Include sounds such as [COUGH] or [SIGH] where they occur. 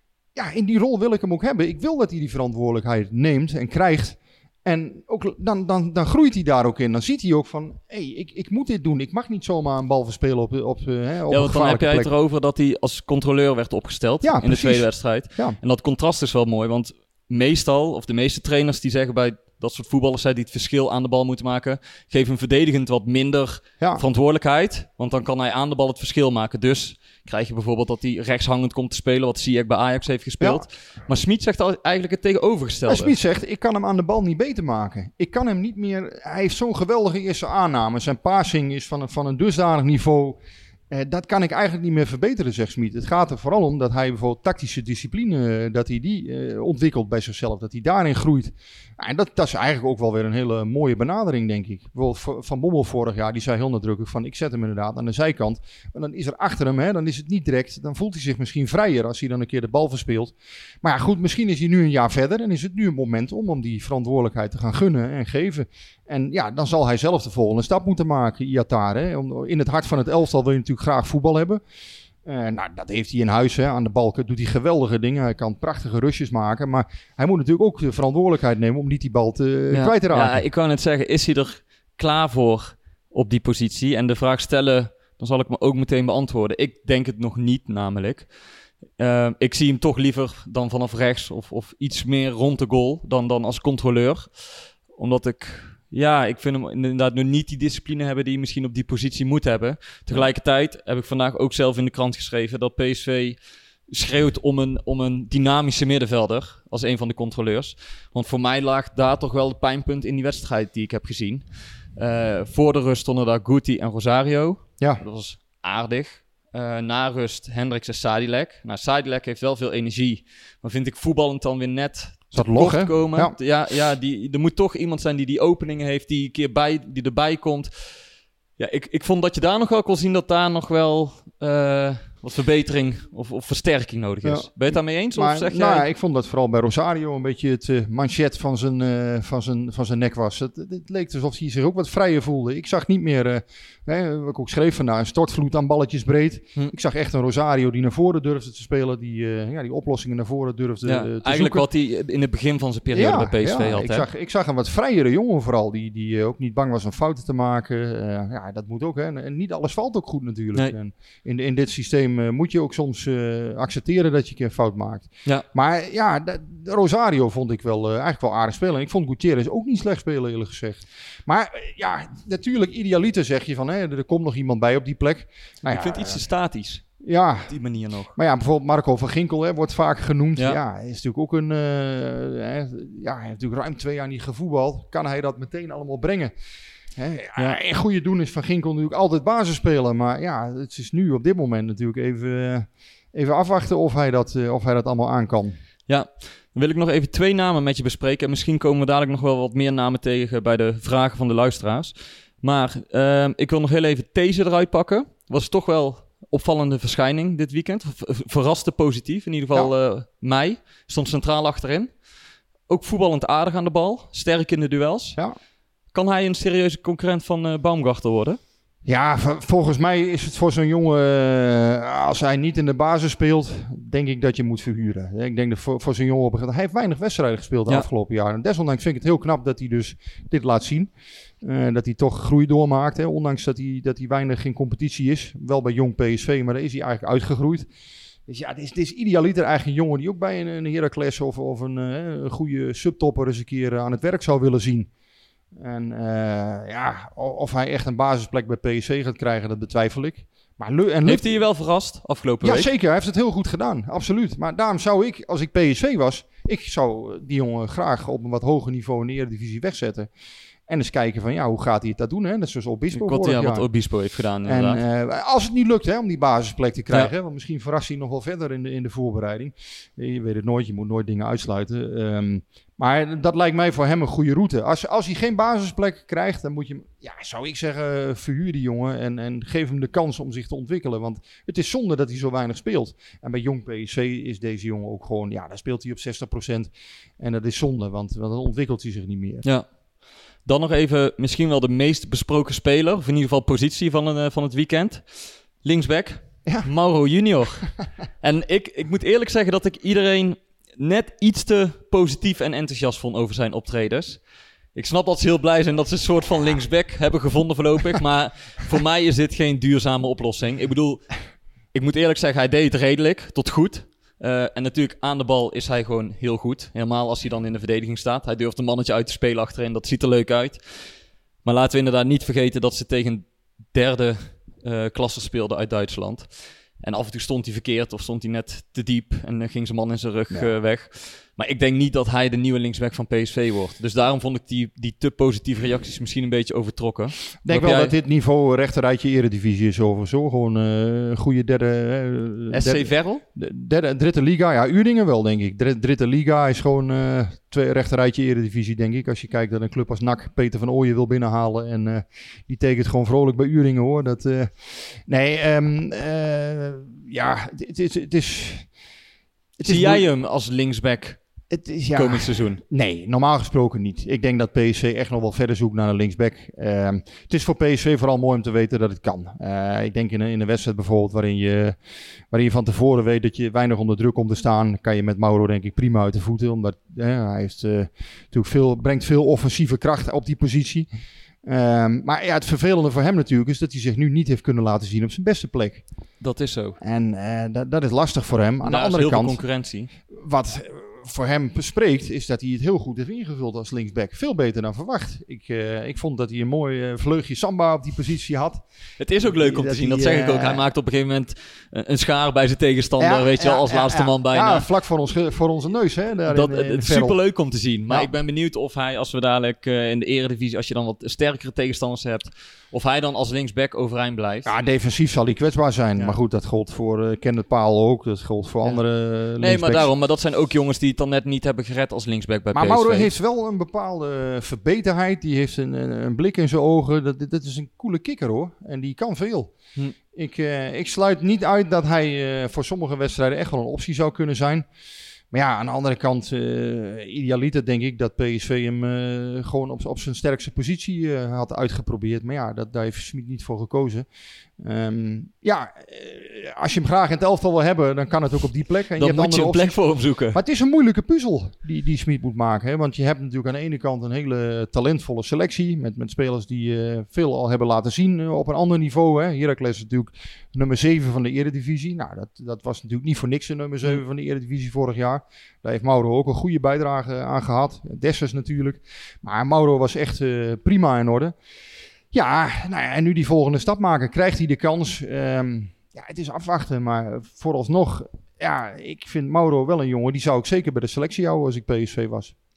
ja, in die rol wil ik hem ook hebben. Ik wil dat hij die verantwoordelijkheid neemt en krijgt. En ook, dan, dan, dan groeit hij daar ook in. Dan ziet hij ook van, hé, hey, ik, ik moet dit doen. Ik mag niet zomaar een bal verspelen op, op, hè, op Ja, want dan heb jij het erover dat hij als controleur werd opgesteld Ja, in de tweede wedstrijd. Ja. En dat contrast is wel mooi, want meestal, of de meeste trainers die zeggen bij dat soort voetballers hè, die het verschil aan de bal moeten maken, geven hem verdedigend wat minder Ja. verantwoordelijkheid. Want dan kan hij aan de bal het verschil maken. Dus krijg je bijvoorbeeld dat hij rechtshangend komt te spelen, wat Ziyech bij Ajax heeft gespeeld. Maar Smit zegt eigenlijk het tegenovergestelde. En Smit zegt, ik kan hem aan de bal niet beter maken. Ik kan hem niet meer... Hij heeft zo'n geweldige eerste aanname. Zijn passing is van een, van een dusdanig niveau. Eh, dat kan ik eigenlijk niet meer verbeteren, zegt Smit. Het gaat er vooral om dat hij bijvoorbeeld tactische discipline, eh, dat hij die eh, ontwikkelt bij zichzelf, dat hij daarin groeit. en dat, dat is eigenlijk ook wel weer een hele mooie benadering, denk ik. Bijvoorbeeld Van Bommel vorig jaar, die zei heel nadrukkelijk van, ik zet hem inderdaad aan de zijkant. En dan is er achter hem, hè, dan is het niet direct, dan voelt hij zich misschien vrijer als hij dan een keer de bal verspeelt. Maar ja, goed, misschien is hij nu een jaar verder en is het nu een moment om, om die verantwoordelijkheid te gaan gunnen en geven. En ja, dan zal hij zelf de volgende stap moeten maken, Iatare. In het hart van het elftal wil je natuurlijk graag voetbal hebben. Uh, nou, dat heeft hij in huis hè, aan de balken. Doet hij geweldige dingen. Hij kan prachtige rushes maken. Maar hij moet natuurlijk ook de verantwoordelijkheid nemen om niet die bal te, ja, kwijt te raken. Ja, ik kan net zeggen, is hij er klaar voor op die positie? En de vraag stellen, dan zal ik me ook meteen beantwoorden. Ik denk het nog niet, namelijk. Uh, ik zie hem toch liever dan vanaf rechts of, of iets meer rond de goal dan, dan als controleur. Omdat ik ja, ik vind hem inderdaad nog niet die discipline hebben die hij misschien op die positie moet hebben. Tegelijkertijd heb ik vandaag ook zelf in de krant geschreven dat PSV schreeuwt om een, om een dynamische middenvelder als een van de controleurs. Want voor mij lag daar toch wel het pijnpunt in die wedstrijd die ik heb gezien. Uh, voor de rust stonden daar Guti en Rosario. Ja. Dat was aardig. Uh, na rust Hendricks en Sadilek. Nou, Sadilek heeft wel veel energie. Maar vind ik voetballend dan weer net dat log, hè? komen. Ja, ja, ja die, er moet toch iemand zijn die die openingen heeft, die een keer bij, die erbij komt. Ja, ik, ik vond dat je daar nog wel kon zien dat daar nog wel uh, wat verbetering of, of versterking nodig is. Ja. Ben je het daarmee eens? Maar, of zeg nou, jij... ik vond dat vooral bij Rosario een beetje het uh, manchet van zijn, uh, van, zijn, van zijn nek was. Het, het, leek alsof hij zich ook wat vrijer voelde. Ik zag niet meer, uh, hè, wat ik ook schreef vandaag, een stortvloed aan balletjes breed. Hm. Ik zag echt een Rosario die naar voren durfde te spelen, die, ja, die oplossingen naar voren durfde ja, te Eigenlijk zoeken. wat hij in het begin van zijn periode ja, bij PSV had. Ik zag, ik zag een wat vrijere jongen vooral, die, die ook niet bang was om fouten te maken. ja, dat moet ook. Hè. En niet alles valt ook goed natuurlijk. Nee. En in, in dit systeem moet je ook soms uh, accepteren dat je een keer fout maakt. Ja. Maar ja, de, de Rosario vond ik wel uh, eigenlijk wel aardig spelen. En ik vond Gutierrez ook niet slecht spelen, eerlijk gezegd. Maar ja, natuurlijk, idealiter zeg je van, hè, er komt nog iemand bij op die plek. Nou, ik ja, vind het iets te statisch. Ja. Op die manier nog. Maar ja, bijvoorbeeld Marco van Ginkel hè, wordt vaak genoemd. Ja. Ja, hij is natuurlijk ook een... hè, ja, hij heeft natuurlijk ruim twee jaar niet gevoetbald. Kan hij dat meteen allemaal brengen? Hè, ja. Goede doen is Van Ginkel natuurlijk altijd basis spelen. Maar ja, het is nu op dit moment natuurlijk even, even afwachten of hij, dat, uh, of hij dat allemaal aan kan. Ja, dan wil ik nog even twee namen met je bespreken. En misschien komen we dadelijk nog wel wat meer namen tegen bij de vragen van de luisteraars. Maar uh, ik wil nog heel even deze eruit pakken. Was toch wel opvallende verschijning dit weekend. Verraste positief, in ieder geval ja. uh, mij. Stond centraal achterin. Ook voetballend aardig aan de bal. Sterk in de duels. Ja. Kan hij een serieuze concurrent van uh, Baumgartel worden? Ja, volgens mij is het voor zo'n jongen, uh, als hij niet in de basis speelt, denk ik dat je moet verhuren. Ik denk dat voor, voor zo'n jongen, op, hij heeft weinig wedstrijden gespeeld de Ja. afgelopen jaren. En desondanks vind ik het heel knap dat hij dus dit laat zien. Uh, dat hij toch groei doormaakt, hè, ondanks dat hij, dat hij weinig in competitie is. Wel bij jong PSV, maar daar is hij eigenlijk uitgegroeid. Dus ja, het is, het is idealiter eigenlijk een jongen die ook bij een, een Heracles of, of een, uh, een goede subtopper eens een keer aan het werk zou willen zien. En uh, ja, of hij echt een basisplek bij PSC gaat krijgen, dat betwijfel ik. Maar en Heeft hij je wel verrast afgelopen ja, week? zeker. Hij heeft het heel goed gedaan. Absoluut. Maar daarom zou ik, als ik PSV was, ik zou die jongen graag op een wat hoger niveau in de Eredivisie wegzetten. En eens kijken van, ja, hoe gaat hij het dat doen? Hè? Net zoals Obispo Wat, vorig ja, wat. Obispo heeft gedaan En uh, als het niet lukt hè, om die basisplek te krijgen, hè, want misschien verrast hij nog wel verder in de, in de voorbereiding. Je weet het nooit, je moet nooit dingen uitsluiten. Um, maar dat lijkt mij voor hem een goede route. Als, als hij geen basisplek krijgt, dan moet je, hem- ja, zou ik zeggen, verhuur die jongen en, en geef hem de kans om zich te ontwikkelen. Want het is zonde dat hij zo weinig speelt. En bij Jong PSC is deze jongen ook gewoon, ja, daar speelt hij op 60%. En dat is zonde, want, want dan ontwikkelt hij zich niet meer. Ja. Dan nog even misschien wel de meest besproken speler, of in ieder geval positie van, een, eh, van het weekend. Linksback, Ja. Mauro Junior. [LAUGHS] en ik, ik moet eerlijk zeggen dat ik iedereen net iets te positief en enthousiast vond over zijn optredens. Ik snap dat ze heel blij zijn dat ze een soort van linksback hebben gevonden voorlopig. [LAUGHS] Maar voor mij is dit geen duurzame oplossing. Ik bedoel, ik moet eerlijk zeggen, hij deed het redelijk, tot goed. Uh, en natuurlijk aan de bal is hij gewoon heel goed. Helemaal als hij dan in de verdediging staat. Hij durft een mannetje uit te spelen achterin. Dat ziet er leuk uit. Maar laten we inderdaad niet vergeten dat ze tegen derde uh, klasse speelden uit Duitsland. En af en toe stond hij verkeerd of stond hij net te diep en uh, ging zijn man in zijn rug Ja. weg. Maar ik denk niet dat hij de nieuwe linksback van PSV wordt. Dus daarom vond ik die, die te positieve reacties misschien een beetje overtrokken. Ik denk wel dat dit niveau rechterrijtje eredivisie is over zo. Gewoon een goede derde... SC derde, Verrel? Derde, dritte liga. Ja, Uringen wel, denk ik. Dritte, dritte liga is gewoon uh, twee rechterrijtje eredivisie, denk ik. Als je kijkt dat een club als NAC Peter van Ooyen wil binnenhalen. En die tekent gewoon vrolijk bij Uringen, hoor. Dat, nee, um, ja, het is... Het is Zie jij hem als linksback het is, ja, komend seizoen? Nee, normaal gesproken niet. Ik denk dat PSV echt nog wel verder zoekt naar een linksback. Uh, het is voor PSV vooral mooi om te weten dat het kan. Uh, ik denk in een, in een wedstrijd bijvoorbeeld waarin je, waarin je van tevoren weet dat je weinig onder druk komt te staan, kan je met Mauro denk ik prima uit de voeten. Omdat uh, hij heeft, natuurlijk veel, brengt veel offensieve kracht op die positie. Um, maar ja, het vervelende voor hem natuurlijk is dat hij zich nu niet heeft kunnen laten zien op zijn beste plek. Dat is zo. En dat, dat is lastig voor hem. Aan nou, de andere kant. concurrentie. Wat voor hem bespreekt, is dat hij het heel goed heeft ingevuld als linksback. Veel beter dan verwacht. Ik, uh, ik vond dat hij een mooi uh, vleugje samba op die positie had. Het is ook leuk om te zien, dat zeg ik ook. Hij maakt op een gegeven moment een schaar bij zijn tegenstander, ja, weet je, ja, als ja, laatste man bijna. Ja, vlak voor, ons, voor onze neus. Hè, daar dat, in, in het is superleuk om te zien. Maar ik ben benieuwd of hij, als we dadelijk uh, in de eredivisie, als je dan wat sterkere tegenstanders hebt, of hij dan als linksback overeind blijft. Ja, defensief zal hij kwetsbaar zijn. Maar goed, dat gold voor uh, Kenneth Paal ook. Dat gold voor andere Nee, maar daarom. Maar dat zijn ook jongens die dan net niet hebben gered als linksback bij maar PSV. Maar Mauro heeft wel een bepaalde verbeterheid. Die heeft een, een, een blik in zijn ogen. Dat, dat is een coole kikker hoor. En die kan veel. Hm. Ik, uh, ik sluit niet uit dat hij uh, voor sommige wedstrijden echt wel een optie zou kunnen zijn. Maar ja, aan de andere kant, uh, idealiter denk ik dat PSV hem uh, gewoon op, op zijn sterkste positie uh, had uitgeprobeerd. Maar ja, dat, daar heeft Smit niet voor gekozen. Um, ja, als je hem graag in het elftal wil hebben, dan kan het ook op die plek. En dan je hebt moet je een plek voor hem zoeken. Maar het is een moeilijke puzzel die, die Smit moet maken. Hè? Want je hebt natuurlijk aan de ene kant een hele talentvolle selectie. Met, met spelers die veel al hebben laten zien op een ander niveau. Hè? Heracles is natuurlijk nummer 7 van de Eredivisie. Nou, dat, dat was natuurlijk niet voor niks de nummer 7 van de Eredivisie vorig jaar. Daar heeft Mauro ook een goede bijdrage aan gehad. Dessers natuurlijk. Maar Mauro was echt uh, prima in orde. Ja, nou ja, en nu die volgende stap maken. Krijgt hij de kans? Um, ja, het is afwachten. Maar vooralsnog, ja, ik vind Mauro wel een jongen. Die zou ik zeker bij de selectie houden als ik PSV was.